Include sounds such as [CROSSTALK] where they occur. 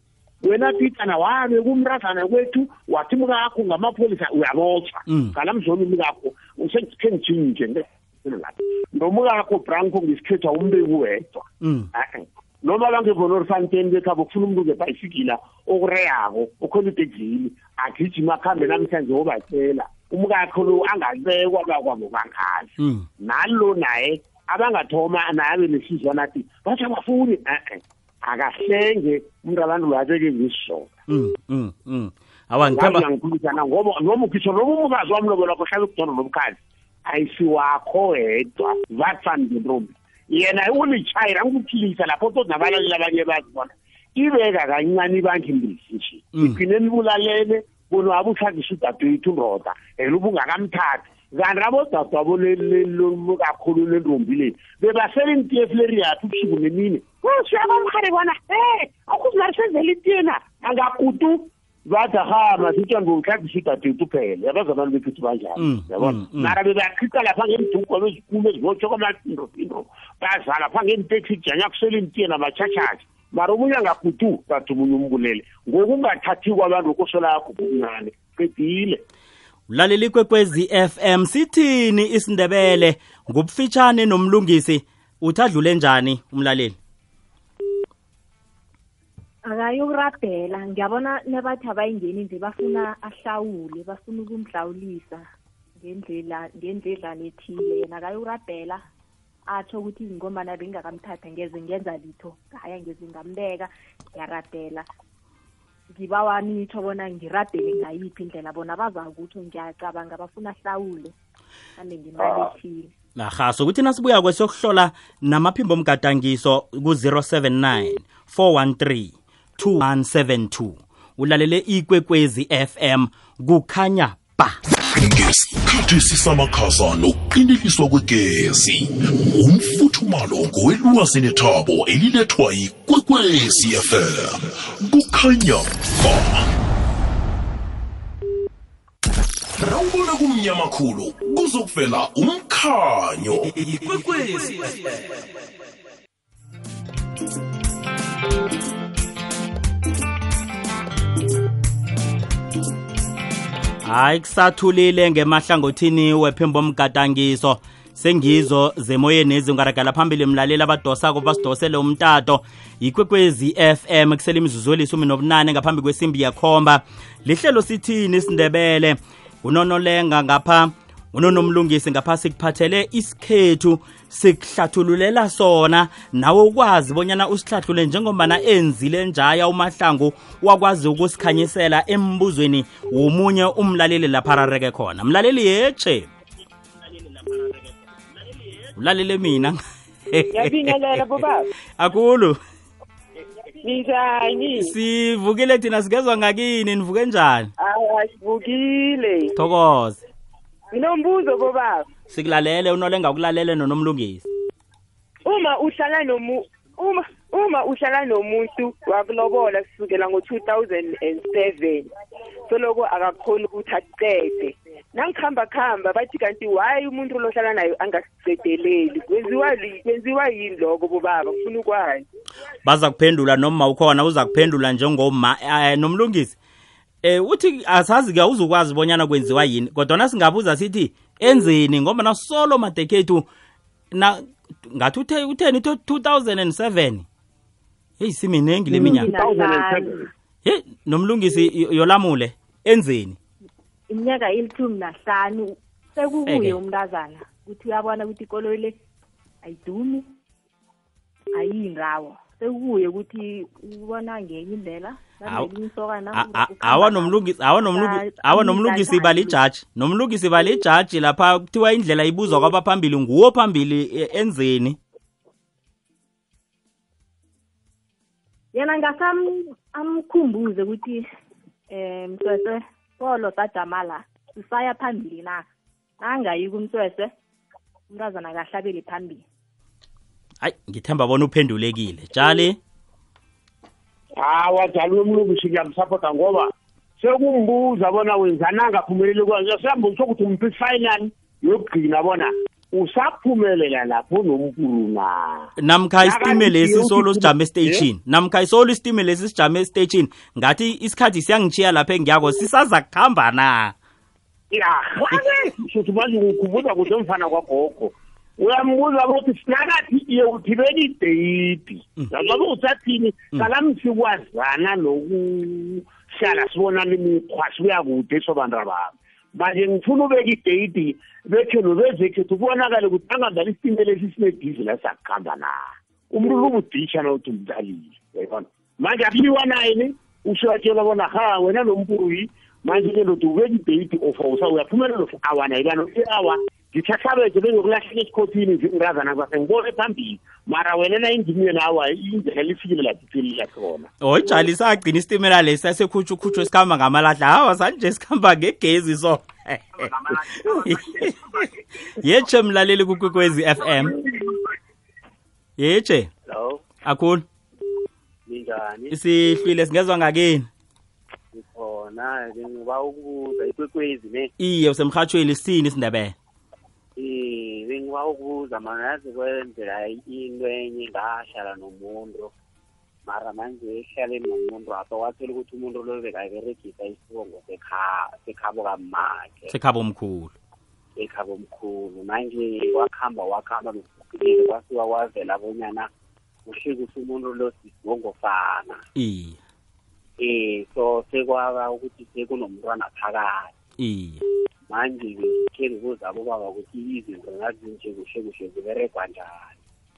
wena pitana wabe kumrazana kwethu wathi mkakho ngamapholisa uyabotshwa Mm. ngalamzoni mkakho usekhe ngijinje lapho nomkakho branko ngesikhethu awumbeki wedwa mm, Eh-eh. noma bangevona orifanteni bekhabo kufuna umuntu ngebhayisikila okureyako okhona itekzini agijima akuhambe namhlanje obatshela. Umkakho lo angabekwa bakwabo bangazi mm. nalo naye abangathoma naye abe nesizwana athi bathi abafuni. E-e akahlenge umuntu abantu babeke ngesizona Mm, mm, mm. awa ngithemba ngiyakhulumisana ngoba noma ukhisho noma umukazi wamlobo lakho hlala ukudona nomkhazi. Ayisiwakho wedwa vatsani ngentombi yena ulitshayira ngikuphilisa lapho toti nabalaleli abanye bazibona ibeka kancane ibandla imbizi nje. Mm. igcine nibulalele bona wabuthakisa udadewethu ndoda and ubungakamthathi. Kanti abodadewabo kakhulu lentombi le bebasela intiyefu leriyaphi ubusuku nemini. Usiyabamhari bona e akuzimarisezela itiyena angakutu bathi ha masitshani bokuhlagisa udadewethu phela yabazi abantu bekhethu banjani? Mm, yabona? mm, mm. mara bebachica lapha ngemduko bezikulo ezibotshwe kwamaphindophindo bazala lapha ngenteksi kujanya kusela intiyena batshatshatsha mara omunye angagutu bathi omunye umbulele. Ngokungathathi kwabantu kosola yakho kuncane qedile ulalela ikwekwezi FM sithini isindebele ngubufitshane nomlungisi uthadlule njani umlaleli? Akayokurabhela ngiyabona nebathi abayingeni nje bafuna ahlawule bafuna ukumhlawulisa ngendlela ngendledlana ethile. Yena akayokurabhela atsho ukuthi ngombana bengingakamthatha ngeze ngenza litho ngaya ngeze ngambeka ngiyarabhela. Ngibawa nitsho bona ngirabhele ngayiphi indlela bona bazakutsho ngiyacabanga bafuna ahlawule ande ngemali ethile. Nahaso ukuthi nasibuya kwesiyokuhlola namaphimbo omgadangiso ku-079 413 2172 ulalele ikwekwezi FM kukhanya ba. Ngesikhathi sisamakhasa nokuqindeliswa kwegezi. Umfuthumalo ngowelwazi nethabo elilethwa yikwekwezi fm kukhanya ba. Nawubona kumnyama khulu kuzokuvela umkhanyo. Ikwekwezi hayi kusathulile ngemahlangothini wephimbo omgadangiso sengizo zemoyeni ezingaragala phambili mlaleli abadosako basidosele umtato. Yikwekwezi FM kusele imizuzu elisumi nobunane ngaphambi kwesimbi yakhomba. Lihlelo sithini isindebele? Unonolenga ngapha unonomlungisi ngapha sikuphathele isikhethu. Sikuhlathululela sona nawe ukwazi bonyana usihlahlule njengombana enzile njaya umahlangu wakwazi ukusikhanyisela embuzweni womunye umlaleli lapha arareke khona mlaleli yeche ulalele mina Ngiyabingelela bobaba. [LAUGHS] akulu Ninjani? sivukile thina sigezwa ngakini nivuke njani Hayi sivukile. thokoze Nginombuzo bobaba. Sikulalele unolenga ukulalele nonomlungisi. Uma uhlala nomu uma uma uhlala nomuntu wakulobola kusukela ngo2007 soloko akakhona ukuthi aqede nangikhamba khamba bathi kanti why umuntu lohlala nayo angasicedeleli kwenziwa li- kwenziwa yini lokho bobaba? Ngifuna ukwazi. Baza kuphendula noma ukhona uza kuphendula njengoma eh, nomlungisi. Eh uthi asazi ke uzukwazi bonyana kwenziwa yini kodwa singabuza sithi enzeni ngoba nasolo madekhethu na ngathi uthe utheni 2007 hey siminengi leminyaka 2007 hey nomlungisi yolamule enzeni? Iminyaka ilithumi nahlanu sekukuye umntazana ukuthi uyabona ukuthi ikoloyi le ayidumi ayiyindawo. Sekukuye ukuthi ubona ngenye indlela. Awu. nanelinye isokana A- a- ukhamba awa nalo. nomlungisi awa nomlungisi Ba- awa nomlungisi imidlalo. balijaji nomlungisi balijaji lapha kuthiwa indlela ibuzwa kwabaphambili nguwo phambili e- enzeni? Yena ngasam amkhumbuze ukuthi um msweswe polo sajama la sisaya phambili na? Nangayi kumsweswe umntazana kahlabeli phambili. Hayi ngithemba bona uphendulekile. Tshali hawa jalo umlungisi ngiyamsapota ngoba sekumbuza bona wenzani angaphumeleli kwayo siyambuza ukuthi umphi ifinal yokugcina bona usaphumelela lapho nompuru na. Namkha isitime lesi Nakanti solo uthi- sijame estation namkha isolo isitime lesi sijame estation ngathi isikhathi siyangichiya lapha engiyako sisaza kuhamba na? Ya [LAUGHS] suthi manje ngikhubuza kuhle mfana kwagogo. Uyambuza ukuthi sinakathi iye uthibela ideyiti yazobe usathini? Kalamsikwazana nokuhlala sibonana imikhwa sibuya kude sobantu ababo manje ngifuna ubeka ideyiti bekhetho bezekhetho kubonakale ukuthi angadlala isitimela esi sinedizi la sakuhamba na umuntu ubudisha na uthi umdlalile yayibona manje akuliwa naye ne usuyatshela bona ha wena nompuyi manje ke ndoda ubeka ideyiti ofosa uyaphumelela of awana ibano i-awa ngithahlabeze bengokulahleka esikhothini ngazana kwase ngibone phambili. Mara wena na indimiyeni awa indlela lifikile laphiphilila khona. Hoyi jali sagcina isitimela lesi sasekhutshukhutshwe sikhamba ngamalahla hawa sanje sikhamba ngegezi so. [LAUGHS] Yetshe mlaleli kukwekwezi FM yetshe Hello, akhulu. Ninjani? sihlwile singezwa ngakini? Ngikhona bengiba ukubuza ikwekwezi ne. iye usemhathweni sini isindebele. Bengiba ukubuza mana yazi kwenzela into enye ngahlala nomuntu. Mara manje ehlale nomuntu apha wathola ukuthi umuntu lo bekayiberegisa isibongo sekha sekhabo kamakhe sekhaba omkhulu ekhabo omkhulu manje wakhamba wakhamba nokufikile kwasuka kwavela bonyana uhlekisa umuntu lo sisibongo fana. Iye. Eh so sekwaba ukuthi sekunomntwana phakathi. Iye. Manje ngikhe ngibuza abobaba ukuthi izinto ngazinje kuhle kuhle ziberegwa njani.